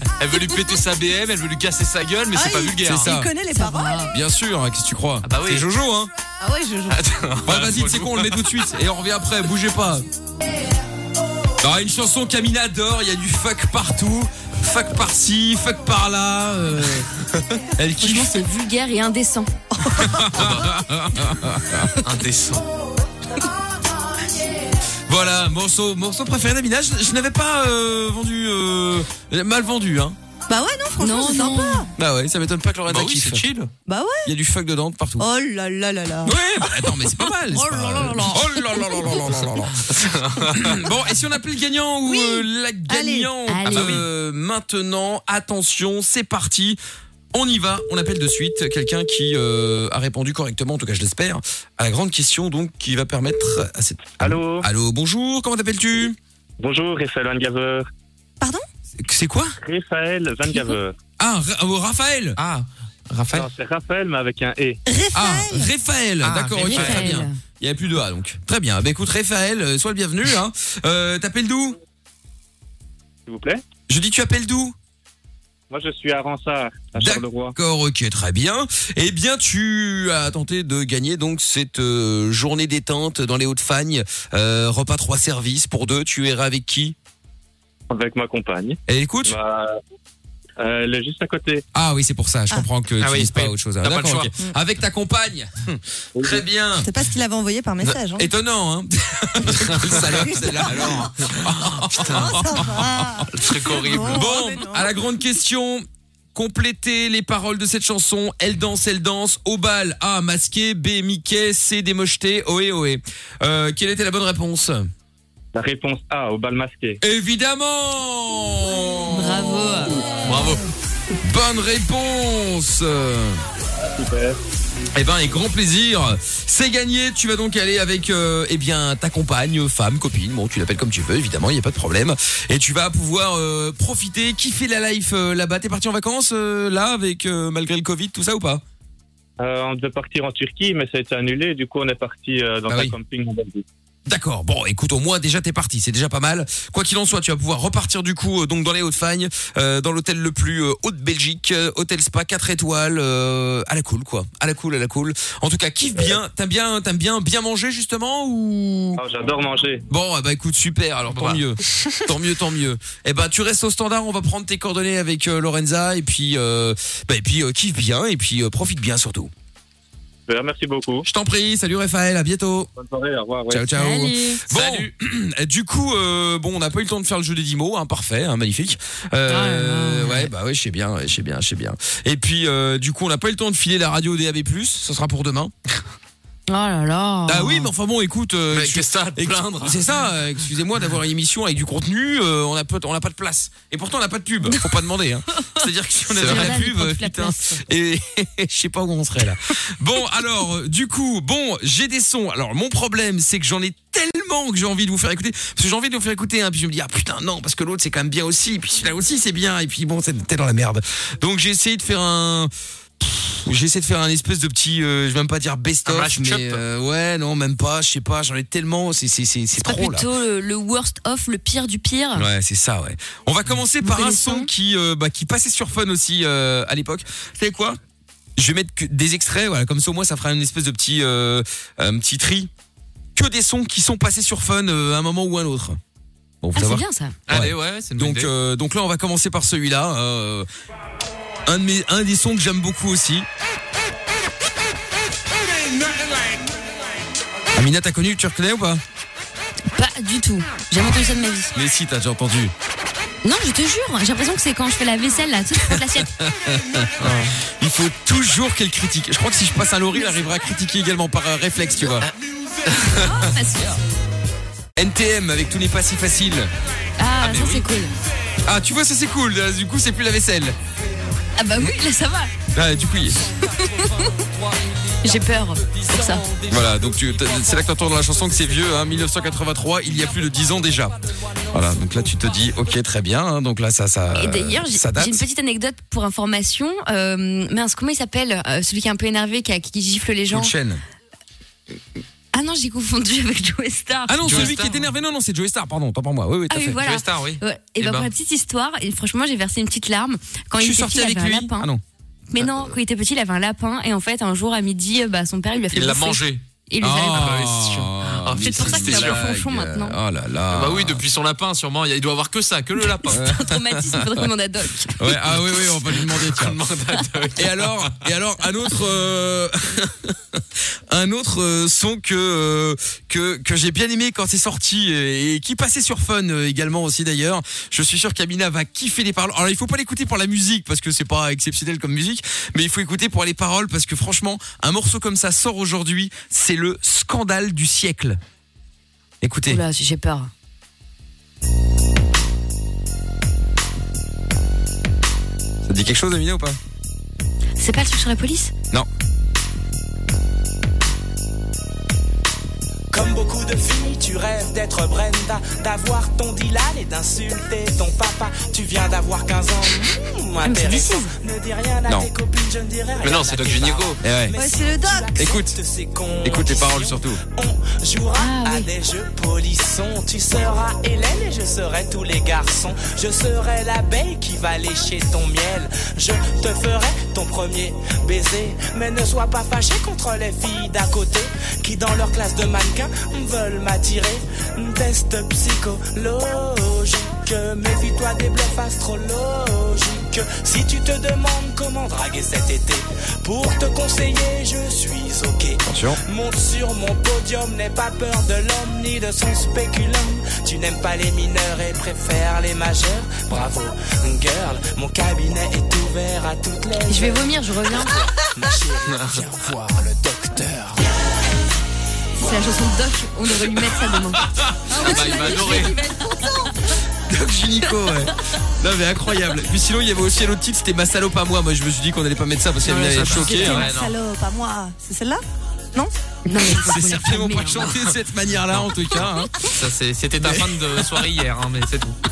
Elle veut lui péter sa BM, elle veut lui casser sa gueule, mais Ah, c'est pas il- vulgaire. c'est ça. Il connaît les Ça paroles. va. Bien sûr, hein, qu'est-ce que tu crois bah oui. C'est Jojo, hein Ah ouais, je joue. Ouais, vas-y, c'est con, on le met tout de suite et on revient après, bougez pas. Ah, une chanson Camina adore, il y a du fuck partout, fuck par-ci, fuck par-là. euh, Elle Franchement, kiffe. c'est vulgaire et indécent. Indécent. Voilà, morceau, morceau préféré d'Amina. Je, je n'avais pas euh, vendu, euh, mal vendu, hein. Bah ouais, non, franchement, Non, c'est non. sympa. Bah ouais, ça m'étonne pas que Lorena Bah oui, kiffe. c'est chill. Bah ouais. Il y a du fuck dedans de partout. Oh là là là là. Ouais, bah attends, mais c'est pas mal. c'est Oh pas- là là là là. Oh là là là là là là là. Bon, et si on appelle le gagnant ou Oui. Ah euh, la gagnante Allez. bah euh, maintenant, attention, c'est parti. On y va, on appelle de suite quelqu'un qui euh, a répondu correctement, en tout cas je l'espère, à la grande question donc qui va permettre à cette... Allô Allô, bonjour, comment t'appelles-tu Bonjour, Raphaël Van Gaveur. C'est quoi Raphaël Van Gaveur. Ah, Ra- oh, Raphaël Ah, Raphaël. Non, c'est Raphaël, mais avec un E. Ah, Raphaël. Raphaël, Ah, d'accord, ok, très Raphaël. bien. Il n'y avait plus de A donc. Très bien, bah écoute Raphaël, euh, sois le bienvenu. Hein. Euh, t'appelles d'où S'il vous plaît. Je dis tu appelles d'où Moi, je suis à Ransard, à D'ac- Charleroi. D'accord, ok, très bien. Eh bien, tu as tenté de gagner donc cette euh, journée détente dans les Hauts-de-Fagne. Euh, repas trois services pour deux. Tu iras avec qui Avec ma compagne. Eh, Écoute. Bah, euh, elle est juste à côté. Ah oui, c'est pour ça. Je Ah. comprends que Ah tu oui, dises pas oui. autre chose. Ah, T'as pas le d'accord, choix. ok. Avec ta compagne. très bien. C'est pas ce qu'il avait envoyé par message. Hein. Étonnant, hein Quelle salope, celle-là. Alors, Oh, ça va. Le truc horrible. Oh, mais Bon, Ah, non. à la grande question. Complétez les paroles de cette chanson. Elle danse, elle danse. Au bal. A. Masqué. B. Mickey. C. Démocheté. Ohé, ohé. Euh, quelle était la bonne réponse La réponse A, au bal masqué. Évidemment Bravo. Bravo Bonne réponse Super. Eh ben, et grand plaisir C'est gagné, tu vas donc aller avec euh, eh bien, ta compagne, femme, copine, bon, tu l'appelles comme tu veux, évidemment, il n'y a pas de problème. Et tu vas pouvoir euh, profiter, kiffer la life euh, là-bas. T'es parti en vacances, euh, là, avec euh, malgré le Covid, tout ça ou pas Euh, on devait partir en Turquie, mais ça a été annulé. Du coup, on est parti euh, dans Ah un oui. camping en Belgique. D'accord. Bon, écoute, au moins déjà t'es parti, c'est déjà pas mal. Quoi qu'il en soit, tu vas pouvoir repartir du coup euh, donc dans les Hauts-de-Fagne, euh, dans l'hôtel le plus euh, haut de Belgique, euh, hôtel spa 4 étoiles, euh, à la cool quoi, à la cool, à la cool. En tout cas, kiffe bien. T'aimes bien, t'aimes bien, bien manger justement ou Ah, J'adore manger. Bon, eh ben écoute, super. Alors tant Bah. mieux, tant mieux, tant mieux. Eh ben tu restes au standard. On va prendre tes coordonnées avec euh, Lorenza et puis euh, bah, et puis euh, kiffe bien et puis euh, profite bien surtout. Super, Merci beaucoup. Je t'en prie. Salut Raphaël, à bientôt. Bonne soirée, au revoir. ouais. Ciao ciao. Salut. Bon, Salut. du coup, euh, bon, on n'a pas eu le temps de faire le jeu des 10 mots, hein, parfait, hein, magnifique. Euh, Ah, ouais, bah ouais, je sais bien, je sais bien, je sais bien. Et puis, euh, du coup, on n'a pas eu le temps de filer la radio DAB+, ce sera pour demain. Oh là là. Ah oui, mais enfin bon, écoute... euh, Mais tu- que ça à te ex- plaindre. C'est ça, euh, excusez-moi d'avoir une émission avec du contenu, euh, on n'a pas, on n'a pas de place. Et pourtant, on n'a pas de pub, faut pas demander. Hein. C'est-à-dire que si on C'est avait vrai. la Jordan, il pub, prend toute la putain, place. et je sais pas où on serait là. Bon, alors, euh, du coup, bon, j'ai des sons. Alors, mon problème, c'est que j'en ai tellement que j'ai envie de vous faire écouter. Parce que j'ai envie de vous faire écouter, hein, puis je me dis, ah putain, non, parce que l'autre, c'est quand même bien aussi, puis celui-là aussi, c'est bien, et puis bon, c'est t'es dans la merde. Donc, j'ai essayé de faire un. Pff, J'ai essayé de faire un espèce de petit, euh, je vais même pas dire Un best-of, mais mash-up. euh, ouais, non, même pas, je sais pas, j'en ai tellement, c'est c'est- c'est- c'est C'est pas trop là. plutôt le, le worst of, le pire du pire Ouais, c'est ça, ouais. On va commencer Ah. Vous par un connaissez son qui, euh, bah, qui passait sur Fun aussi euh, à l'époque. Vous savez quoi Je vais mettre que des extraits, voilà, comme ça au moins ça fera une espèce de petit, euh, un petit tri. Que des sons qui sont passés sur Fun euh, à un moment ou un autre. Bon, faut Ah, c'est savoir. bien ça. Allez, ouais, c'est une bonne Donc, idée. euh, donc là, on va commencer par celui-là. euh, un, de mes- un des sons que j'aime beaucoup aussi. Amina, t'as connu, tu reconnais ou pas Pas du tout. J'ai jamais entendu ça de ma vie. Mais si, t'as déjà entendu. Non, je te jure, j'ai l'impression que c'est quand je fais la vaisselle là, tu sais, tu frottes l'assiette. Il faut toujours qu'elle critique. Je crois que si je passe un lorry, elle arrivera à critiquer également par euh, réflexe, tu vois. Oh, Ah, pas sûr. NTM avec tous les pas si faciles. Ah, mais ça oui. c'est cool. Ah, tu vois, ça c'est cool. Euh, Du coup, c'est plus la vaisselle. Ah bah oui, là ça va. Ah, du coup, il- J'ai peur pour ça. voilà. Donc, tu- t'as- c'est là que t'entends dans la chanson que c'est vieux, hein, 1983, il y a plus de 10 ans déjà. Voilà. Donc là, tu te dis, ok, très bien. hein, donc là, ça, ça, Et d'ailleurs, j'ai ça date. j'ai une petite anecdote pour information. Euh, mince, comment il s'appelle euh, Celui qui est un peu énervé, qui, a- qui gifle les Coup gens. de chaîne. Ah non, j'ai confondu avec Joe Star. Ah non, Joey celui Star, qui est énervé. Non, non, c'est Joey Star. Pardon, pas pour moi. Oui, oui, Ah t'as oui, fait. voilà. Joey Star, oui. Ouais, et Eh ben, ben. pour la hein. petite histoire, et franchement j'ai versé une petite larme quand Je il suis était sorti petit, il avec avait lui. un lapin. Ah non. Mais non, quand il était petit, il avait un lapin et en fait, un jour à midi, euh, bah, son père il lui a fait. Il l'a bouffer. mangé. Et il les a- Ah, C'est pour ça c'était qu'il a sûr. un fonchon maintenant. Oh là là. Bah oui, depuis son lapin, sûrement. Il doit avoir que ça, que le lapin. Un traumatisme, il faudrait qu'on demande à Doc. Ouais, ah oui, oui, on va lui demander, tiens. Et alors, et alors, un autre, euh, un autre euh, son que euh, que que j'ai bien aimé quand c'est sorti et, et qui passait sur Fun euh, également aussi d'ailleurs. Je suis sûr qu'Amina va kiffer les paroles. Alors il faut pas l'écouter pour la musique parce que c'est pas exceptionnel comme musique, mais il faut écouter pour les paroles parce que franchement, un morceau comme ça sort aujourd'hui, c'est le scandale du siècle. Écoutez. Oula, j'ai peur. Ça te dit quelque chose, Amina, ou pas C'est pas le truc sur la police Non. Comme beaucoup de filles, tu rêves d'être Brenda, d'avoir ton Dylan et d'insulter ton papa. Tu viens d'avoir 15 Ah, ans. Mmh, mais c'est intéressant. This Ne dis rien à Non. tes copines, je ne dirai rien. Mais non, à c'est Doc tes Gynéco. parents. Eh ouais. Mais Ouais, si c'est le tu doc. l'acceptes, Écoute. ces Écoute les paroles conditions, surtout. On jouera Ah, à oui. des jeux polissons. Tu seras Hélène et je serai tous les garçons. Je serai l'abeille qui va lécher ton miel. Je te ferai ton premier baiser. Mais ne sois pas fâché contre les filles d'à côté qui, dans leur classe de mannequin, veulent m'attirer. Test psychologique. Méfie-toi des bluffs astrologiques. Si tu te demandes comment draguer cet été, pour te conseiller, je suis OK. Attention. Monte sur mon podium, n'aie pas peur de l'homme ni de son spéculum. Tu n'aimes pas les mineurs et préfères les majeurs. Bravo, girl, mon cabinet est ouvert à toutes les. Je vais vomir, je reviens. Ma chérie, viens voir le docteur. C'est la chanson de Doc, on devrait lui mettre ça demain. bah, il va adorer. Doc Gynéco, ouais. Non, mais incroyable. Puis sinon, il y avait aussi un autre titre, c'était Ma salope à moi. Moi, je me suis dit qu'on allait pas mettre ça parce qu'elle Ouais, m'avait ça va. choqué. C'était hein. Ouais, non. Salaud, pas moi. C'est celle-là Non Non, mais C'est vous la certainement fermez, pas hein. chanté de cette manière-là, en tout cas. hein. Ça, c'est- C'était ta fin de soirée hier, hein, mais c'est tout.